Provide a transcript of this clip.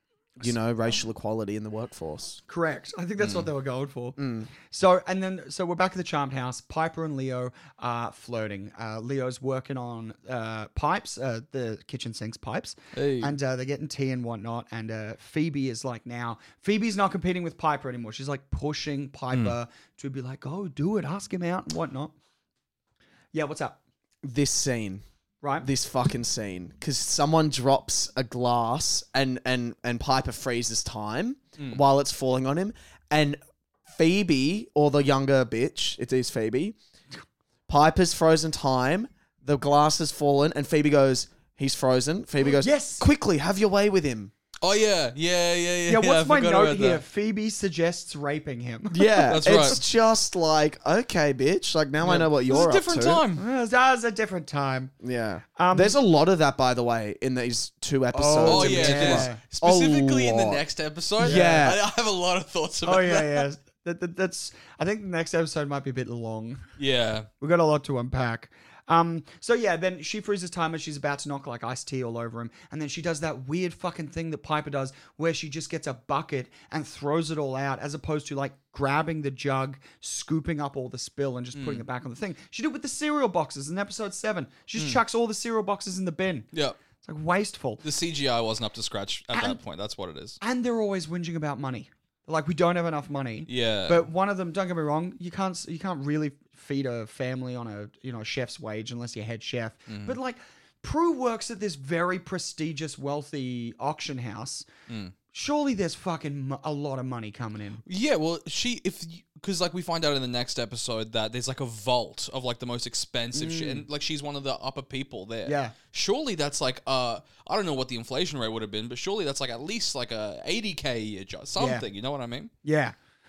you know, racial equality in the workforce. Correct. I think that's Mm. what they were going for. So, and then, so we're back at the Charmed House. Piper and Leo are flirting. Uh, Leo's working on uh, pipes, uh, the kitchen sinks pipes. And uh, they're getting tea and whatnot. And uh, Phoebe is like, now, Phoebe's not competing with Piper anymore. She's like pushing Piper Mm. to be like, oh, do it, ask him out and whatnot. Yeah, what's up? This scene, Right? this fucking scene, because someone drops a glass and and and Piper freezes time while it's falling on him, and Phoebe or the younger bitch, it is Phoebe. Piper's frozen time. The glass has fallen, and Phoebe goes. He's frozen. Phoebe goes. Yes. Quickly, have your way with him. Oh yeah, yeah, yeah, yeah. yeah, I what's my forgot note about here? that. Phoebe suggests raping him. Yeah, That's it's right. just like okay, bitch. Like now I know what It you're was a up different to. time. Well, that was a different time. Yeah, Um, there's a lot of that, by the way, in these two episodes. Oh in yeah, yeah. it is. particular. specifically A in the lot. next episode. Yeah. I- I have a lot of thoughts about Oh yeah, that. yeah. That, that, that's. I think the next episode might be a bit long. Yeah, We got a lot to unpack. Um. So yeah, then she freezes time and she's about to knock like iced tea all over him, and then she does that weird fucking thing that Piper does, where she just gets a bucket and throws it all out, as opposed to like grabbing the jug, scooping up all the spill, and just putting it back on the thing. She did it with the cereal boxes in episode seven. She just chucks all the cereal boxes in the bin. yeah. It's like wasteful. The CGI wasn't up to scratch at And- that point. That's what it is. and they're always whinging about money. They're Like we don't have enough money. Yeah. But one of them, don't get me wrong, you can't you can't really feed a family on a you know chef's wage unless you're head chef. But like, Prue works at this very prestigious, wealthy auction house. Surely there's fucking mo- a lot of money coming in. Yeah, well, she if because like we find out in the next episode that there's like a vault of like the most expensive shit, and like she's one of the upper people there. Mm. Yeah. surely that's like uh, I don't know what the inflation rate would have been, but surely that's like at least like a eighty k a year job, something. You know what I mean? Yeah.